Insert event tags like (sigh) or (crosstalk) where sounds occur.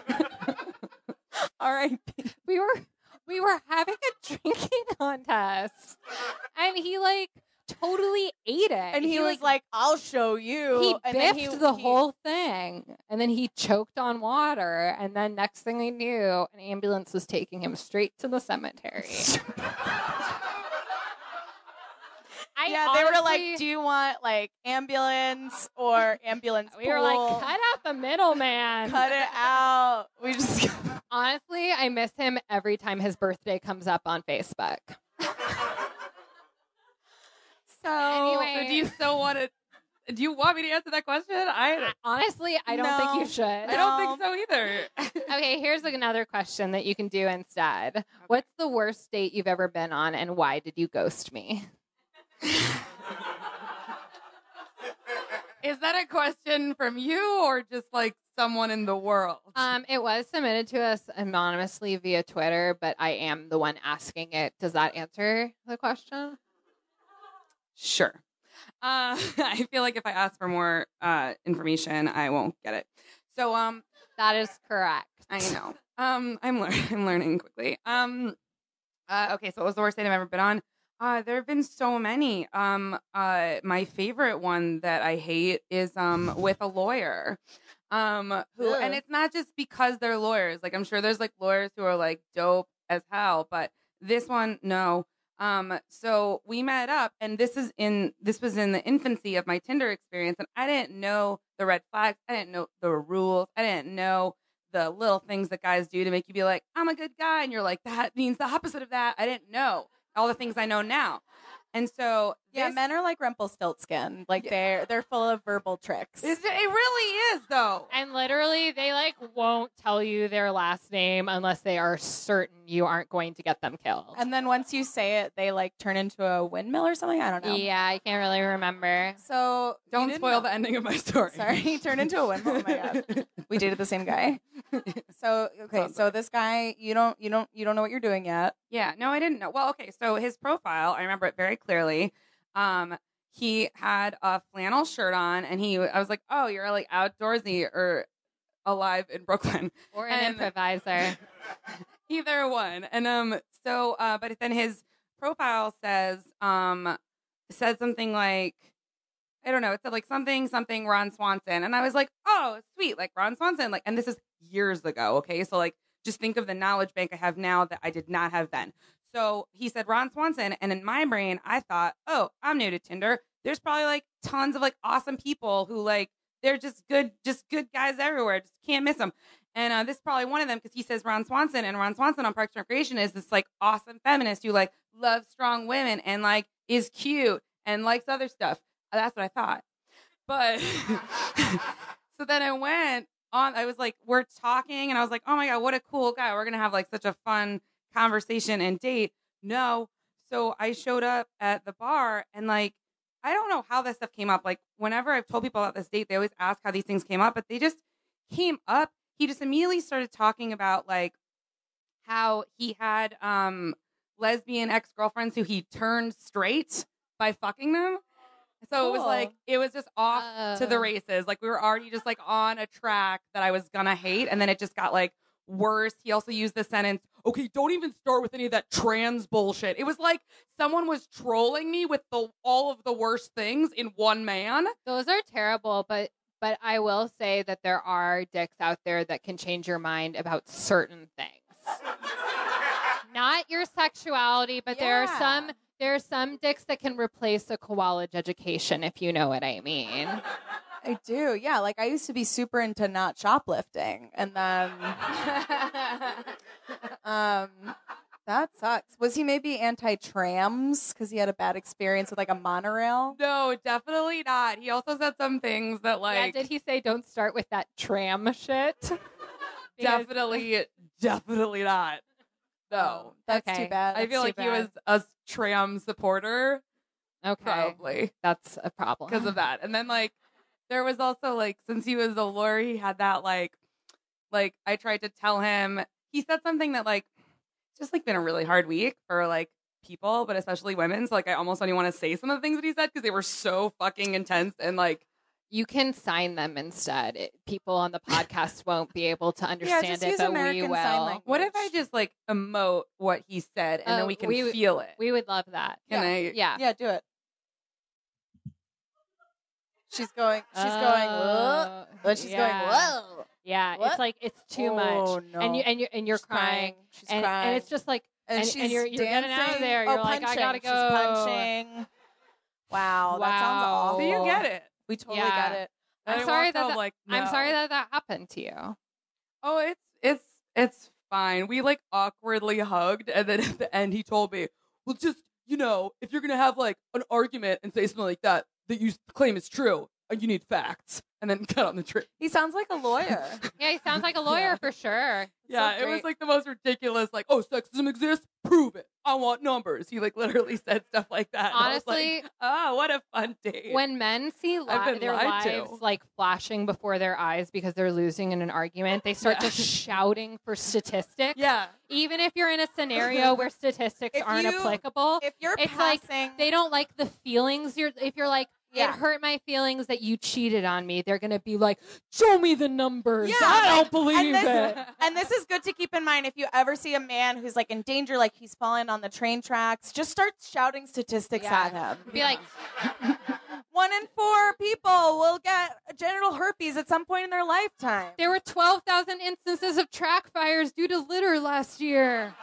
All right. We were we were having a (laughs) drinking contest. And he like totally ate it. And he, was like, I'll show you. he and biffed the he- whole thing, and then he choked on water. And then next thing I knew, an ambulance was taking him straight to the cemetery. (laughs) I yeah, they were like, honestly- "Do you want like ambulance or ambulance?" we were like, pool? cut out the middleman. Cut it out. We just Honestly, I miss him every time his birthday comes up on Facebook. so Anyway. So do you still want to? Do you want me to answer that question? I Honestly, I don't think you No. should. I don't think so (laughs) either. Okay, here's another question that you can do instead. What's the worst date you've ever been on, and why did you ghost me? Is that a question from you or just like someone in the world? Um, it was submitted to us anonymously via Twitter, but I am the one asking it. Does that answer the question? Sure. Uh, (laughs) I feel like if I ask for more uh, information, I won't get it. So, um, That is correct. I know. Um, I'm learning. (laughs) I'm learning quickly. Um, uh, okay. So, what was the worst date I've ever been on? Uh, there have been so many. Um, uh, my favorite one that I hate is um with a lawyer. Um, who and Ugh. it's not just because they're lawyers. Like I'm sure there's like lawyers who are like dope as hell, but this one, no. Um, so we met up, and this is in this was in the infancy of my Tinder experience, and I didn't know the red flags, I didn't know the rules, I didn't know the little things that guys do to make you be like, I'm a good guy, and you're like, that means the opposite of that. I didn't know all the things I know now, and so Yeah, This- men are like Rumpelstiltskin. Like they're they're full of verbal tricks. Is it, it really is though. And literally, they like won't tell you their last name unless they are certain you aren't going to get them killed. and then once you say it, they like turn into a windmill or something. I don't know. Yeah, I can't really remember. So you Don't didn't spoil know- the ending of my story. (laughs) Sorry, turn into a windmill. Oh my god. we dated the same (laughs) guy. So okay, Sounds so this guy, you don't, you don't, you don't know what you're doing yet. Yeah, no, I didn't know. Well, okay, so his profile, I remember it very clearly. Um, he had a flannel shirt on, and he, I was like, oh, you're like outdoorsy or alive in Brooklyn, Or an And- improviser. (laughs) either one. And um, so, uh, but then his profile says, um, says something like, I don't know, it said like something, something Ron Swanson, and I was like, oh, sweet, like Ron Swanson, like, and this is years ago, okay, so like, just think of the knowledge bank I have now that I did not have then. So he said Ron Swanson, and in my brain, I thought, oh, I'm new to Tinder. There's probably like tons of like awesome people who like they're just good, just good guys everywhere. Just can't miss them. And uh, this is probably one of them because he says Ron Swanson, and Ron Swanson on Parks and Recreation is this like awesome feminist who like loves strong women and like is cute and likes other stuff. Uh, That's what I thought. But (laughs) so then I went on. I was like, we're talking, and I was like, oh my god, what a cool guy. We're gonna have like such a fun conversation and date. No. So I showed up at the bar and like I don't know how this stuff came up. Like whenever I've told people about this date, they always ask how these things came up, but they just came up. He just immediately started talking about like how he had um lesbian ex-girlfriends who he turned straight by fucking them. So it was Cool. like it was just off to the Oh. races. Like we were already just like on a track that I was gonna hate, and then it just got like worse. He also used the sentence, "Okay, don't even start with any of that trans bullshit." It was like someone was trolling me with the all of the worst things in one man. (laughs) Those are terrible, but but I will say that there are dicks out there that can change your mind about certain things. Not your sexuality, but there are Yeah. some there are some dicks that can replace a college education if you know what I mean. I do, yeah. Like I used to be super into not shoplifting, and then um, that sucks. Was he maybe anti-trams because he had a bad experience with like a monorail? No, definitely not. He also said some things that like yeah, did he (laughs) say don't start with that tram shit? Because- definitely, definitely not. No, that's Okay. too bad. I feel like too he was bad. a tram supporter Okay. Oh. probably That's a problem. because of that. And then like there was also like since he was a lawyer, he had that like like I tried to tell him he said something that like it's just like been a really hard week for like people, but especially women. So like I almost don't even want to say some of the things that he said because they were so fucking intense and like You can sign them instead. It, people on the podcast won't be able to Yeah, understand just it, use but American we will. Sign Language. What if I just like emote what he said and Oh, then we can we- feel it? We would love that. can yeah. I? Yeah. Yeah, do it. She's going. She's going. "Whoa," Oh, but she's yeah. going. Whoa. Yeah, What? it's like it's too Oh, much, and you no. and you and you're She's crying, She's and, crying. and it's just like and, And- she's and you're- you're dancing. getting out of there. You're oh, like, I punching. gotta She's go. punching. Wow, that sounds Wow. awful. So you get it. We totally Yeah. got it. I'm I sorry walked that home the- like, I'm no. sorry that that happened to you. Oh, it's it's it's fine. We like awkwardly hugged, and then (laughs) at the end, he told me, "Well, just you know, if you're gonna have like an argument and say something like that that you claim is true, uh, you need facts." And then (laughs) cut on the tree. He sounds like a lawyer. (laughs) Yeah, he sounds (laughs) like a lawyer for sure. Yeah, it was great. like the most ridiculous. Like, oh, sexism exists. Prove it. I want numbers. He like literally (laughs) said stuff like that. and I was like, Honestly, oh, what a fun date. when men see li- I've been their lied to. lives like flashing before their eyes because they're losing in an argument, they start (laughs) Yeah. just shouting for statistics. yeah, Even if you're in a (laughs) scenario where statistics If aren't you- applicable, if you're It's like passing, they don't like the feelings you're if you're like Yeah. it hurt my feelings that you cheated on me they're gonna be like show me the numbers Yeah, i don't like, believe and this- it (laughs) and this is good to keep in mind if you ever see a man who's like in danger, like he's fallen on the train tracks, just start shouting statistics Yeah. at him. be like One in four people will get genital herpes at some point in their lifetime. there were 12,000 instances of track fires due to litter last year